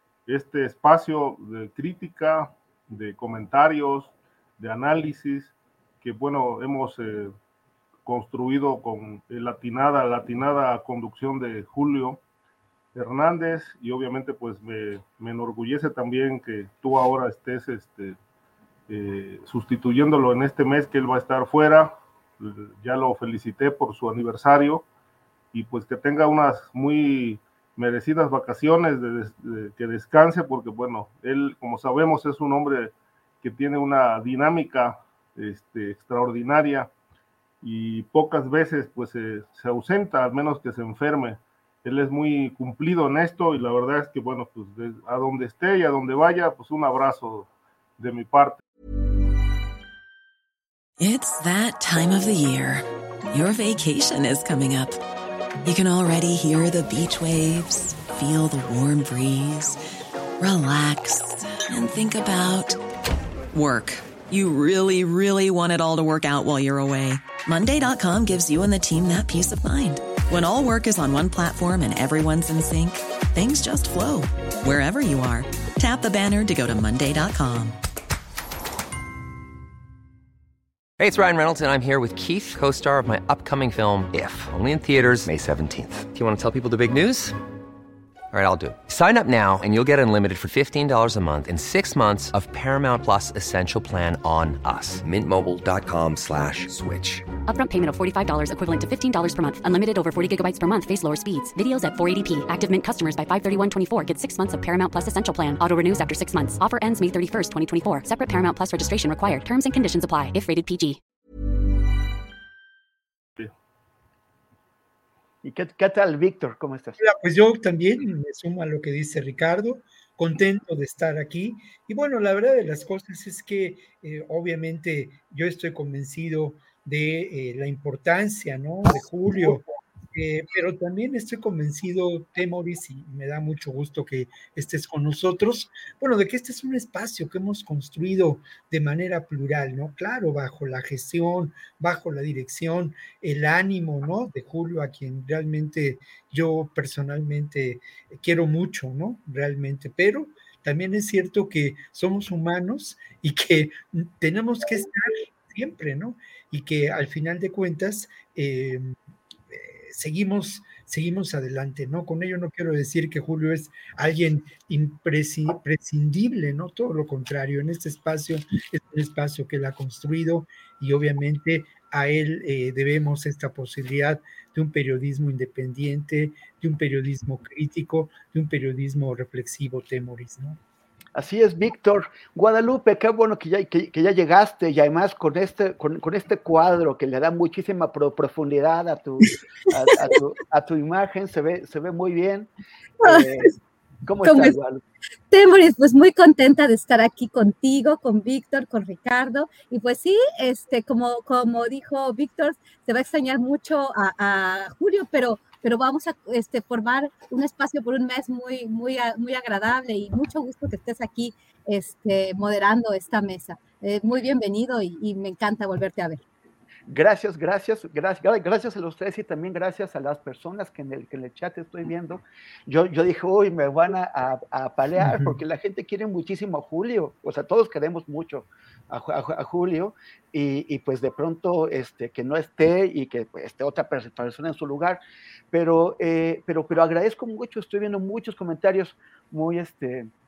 este espacio de crítica, de comentarios, de análisis, que bueno, hemos eh, construido con latinada, latinada conducción de Julio Hernández y obviamente pues me, me enorgullece también que tú ahora estés este, eh, sustituyéndolo en este mes que él va a estar fuera. Ya lo felicité por su aniversario y pues que tenga unas muy merecidas vacaciones, de, de, que descanse, porque bueno, él, como sabemos, es un hombre que tiene una dinámica este, extraordinaria y pocas veces pues se, se ausenta, al menos que se enferme. Él es muy cumplido en esto y la verdad es que bueno, pues a donde esté y a donde vaya, pues un abrazo de mi parte. It's that time of the year. Your vacation is coming up. You can already hear the beach waves, feel the warm breeze, relax, and think about work. You really, really want it all to work out while you're away. Monday.com gives you and the team that peace of mind. When all work is on one platform and everyone's in sync, things just flow wherever you are. Tap the banner to go to Monday.com. Hey, it's Ryan Reynolds, and I'm here with Keith, co star of my upcoming film, If, only in theaters, May 17th. Do you want to tell people the big news? All right, I'll do it. Sign up now and you'll get unlimited for $15 a month in six months of Paramount Plus Essential Plan on us. Mintmobile.com slash switch. Upfront payment of $45 equivalent to $15 per month. Unlimited over 40 gigabytes per month. Face lower speeds. Videos at 480p. Active Mint customers by 531.24 get six months of Paramount Plus Essential Plan. Auto renews after six months. Offer ends May 31st, 2024. Separate Paramount Plus registration required. Terms and conditions apply if rated PG. ¿Y qué, qué, tal, Víctor? ¿Cómo estás? Pues yo también me sumo a lo que dice Ricardo, contento de estar aquí. Y bueno, la verdad de las cosas es que eh, obviamente yo estoy convencido de eh, la importancia, ¿no? De Julio, eh, pero también estoy convencido, Temoris, y me da mucho gusto que estés con nosotros, bueno, de que este es un espacio que hemos construido de manera plural, ¿no? Claro, bajo la gestión, bajo la dirección, el ánimo, ¿no? De Julio, a quien realmente yo personalmente quiero mucho, ¿no? Realmente, pero también es cierto que somos humanos y que tenemos que estar siempre, ¿no? Y que al final de cuentas, eh, seguimos, seguimos adelante, ¿no? Con ello no quiero decir que Julio es alguien imprescindible, ¿no? Todo lo contrario, en este espacio es un espacio que él ha construido y obviamente a él eh, debemos esta posibilidad de un periodismo independiente, de un periodismo crítico, de un periodismo reflexivo, Temoris, ¿no? Así es, Víctor. Guadalupe, qué bueno que ya, que, que ya llegaste y además con este, con, con, este cuadro que le da muchísima pro, profundidad a tu, a, a, tu, a tu, imagen, se ve, se ve muy bien. Eh, ¿Cómo, ¿Cómo estás, Guadalupe? Temoris, pues muy contenta de estar aquí contigo, con Víctor, con Ricardo. Y pues sí, este, como, como dijo Víctor, se va a extrañar mucho a, a Julio, pero pero vamos a este, formar un espacio por un mes muy, muy, muy agradable y mucho gusto que estés aquí este, moderando esta mesa. Eh, muy bienvenido y, y, me encanta volverte a ver. Gracias, gracias, gracias, gracias a los tres y también gracias a las personas que en el, que en el chat estoy viendo. Yo, yo dije, uy, me van a, a, palear porque la gente quiere muchísimo a Julio, o sea, todos queremos mucho a, a Julio y, y, pues de pronto este, que no esté y que pues, esté otra persona en su lugar, pero, eh, pero, pero agradezco mucho, estoy viendo muchos comentarios muy, este,